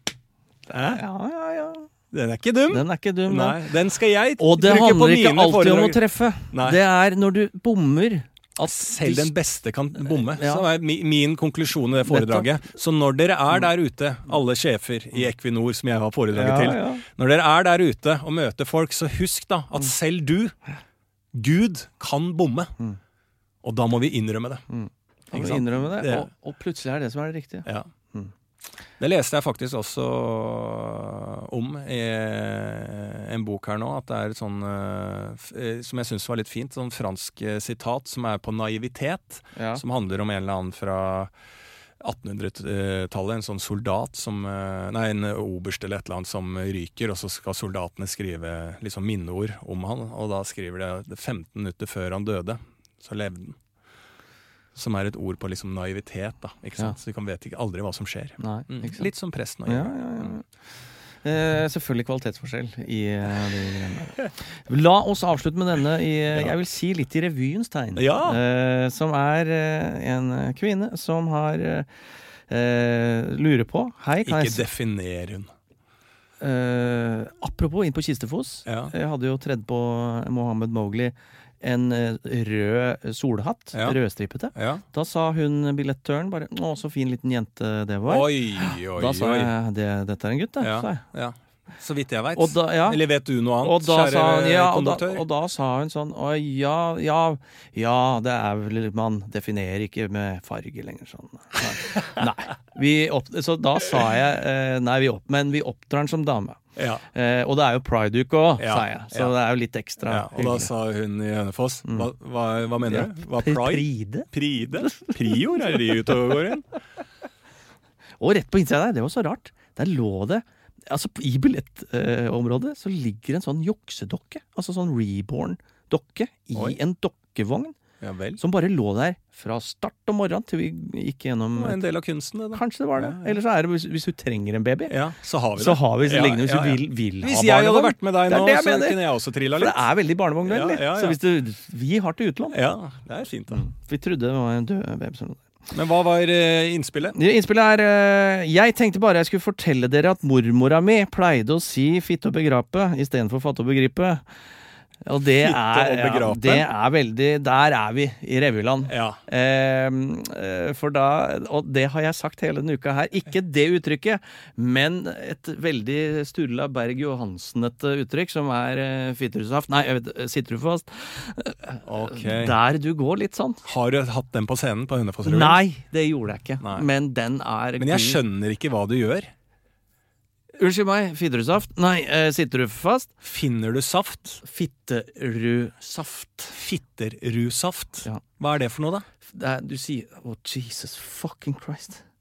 Ja, ja, ja. Den er ikke dum. Den er ikke dum, den. Nei, den skal jeg t- Og det bruke på handler ikke mine alltid om å foredrag. treffe. Nei. Det er når du bommer at Selv den beste kan bomme. Ja. Så er mi- min konklusjon i det foredraget. Så når dere er der ute, alle sjefer i Equinor som jeg har foredraget Ja, til, ja. når dere er der ute og møter folk, så husk da at selv du, Gud, kan bomme. Og da må vi innrømme det. Kan Ikke du sant? innrømme det? Det- Og, og plutselig er det som er det riktige. Ja. Det leste jeg faktisk også eh, om i eh, en bok her nå, at det er et sånn eh, f- eh, som jeg syns var litt fint, sånn fransk eh, sitat som er på naivitet, Ja. som handler om en eller annen fra 1800-tallet, en sånn soldat som eh, Nei, en oberst eller et eller annet som ryker, og så skal soldatene skrive liksom minneord om han, og da skriver de 15 minutter før han døde, så levde han. Som er et ord på liksom naivitet, da. Ikke sant? Ja. Så du kan vet ikke aldri hva som skjer. Nei, Mm. ikke sant? Litt som presten og Ja, jegeren. ja, ja. Eh, selvfølgelig kvalitetsforskjell i eh, de greiene der. La oss avslutte med denne i eh, jeg vil si litt i revyens tegn. Ja. Eh, som er eh, en kvinne som har eh, eh, lurer på Hei, kan Ikke jeg definer hun. Eh, apropos inn på Kistefos. Ja. Jeg hadde jo tredd på Mohammed Mowgli en eh, rød solhatt. Ja. Rødstripete. Ja. Da sa hun billettøren bare 'Å, så fin liten jente det var'. Oi, oi, da sa oi. jeg det, 'Dette er en gutt', det, Ja, sa jeg. ja. Så vidt jeg veit. Og da, ja. Eller vet du noe Og annet, da, sa kjære hun, ja, og, da, konduktør? og da sa hun sånn Å ja, ja, ja, det er vel Man definerer ikke med farge lenger sånn. Nei. nei. Vi opp, så da sa jeg eh, nei, vi opp, men vi oppdrar den som dame. ja. Eh, og det er jo prideuke òg, Ja, sa jeg. Så ja. det er jo litt ekstra. ja. Og da hyggelig. Mm. sa hun i Hønefoss hva, hva, hva mener Ja. du? Hva pride? Pride? Pride? Prior er de ute og går inn? Og rett på innsida der, det var så rart. Der lå det Altså I billettområdet så ligger en sånn juksedokke. Altså sånn reborn-dokke i Oi. en dokkevogn. Ja vel. Som bare lå der fra start om morgenen til vi gikk gjennom Det var En del av kunsten, det da. Kanskje det var det. Ja, ja. Eller så er det hvis, hvis du trenger en baby. Ja, så har vi det. Så har vi Ja, lignende hvis ja, ja. du vil, vil ha Hvis jeg hadde barnevogn. vært med deg Det er nå, det jeg så mener. kunne jeg også trilla For det litt. er veldig barnevognsvennlig. Ja, ja, ja. Så hvis du Vi har til utlån. Ja, det er fint, da. Vi trodde det var en død baby. som lå der. Men hva var eh, innspillet? Innspillet er eh, Jeg tenkte bare jeg skulle fortelle dere at mormora mi pleide å si 'fitte og begrape' istedenfor 'fatte og begripe'. Og det Fitte er, og ja, begrape. det er veldig Der er vi i revyland. Ja. Ehm, eh, for da, og det har jeg sagt hele denne uka her, ikke det uttrykket, men et veldig Sturla Berg Johansen-ete uttrykk som er eh, fitterusaft Nei, jeg vet, eh, sitterufast. Ok. Der du går litt sånn. Har du hatt den på scenen på Hønefoss Revyen? Nei, det gjorde jeg ikke. Nei. Men den er Men jeg god. skjønner ikke hva du gjør. Unnskyld meg, fitterusaft? Nei, eh, sitterufast? Finner du saft? Fitterusaft. Fitterrusaft. Ja. Hva er det for noe, da? Det er, du sier Å, Jesus fucking Christ.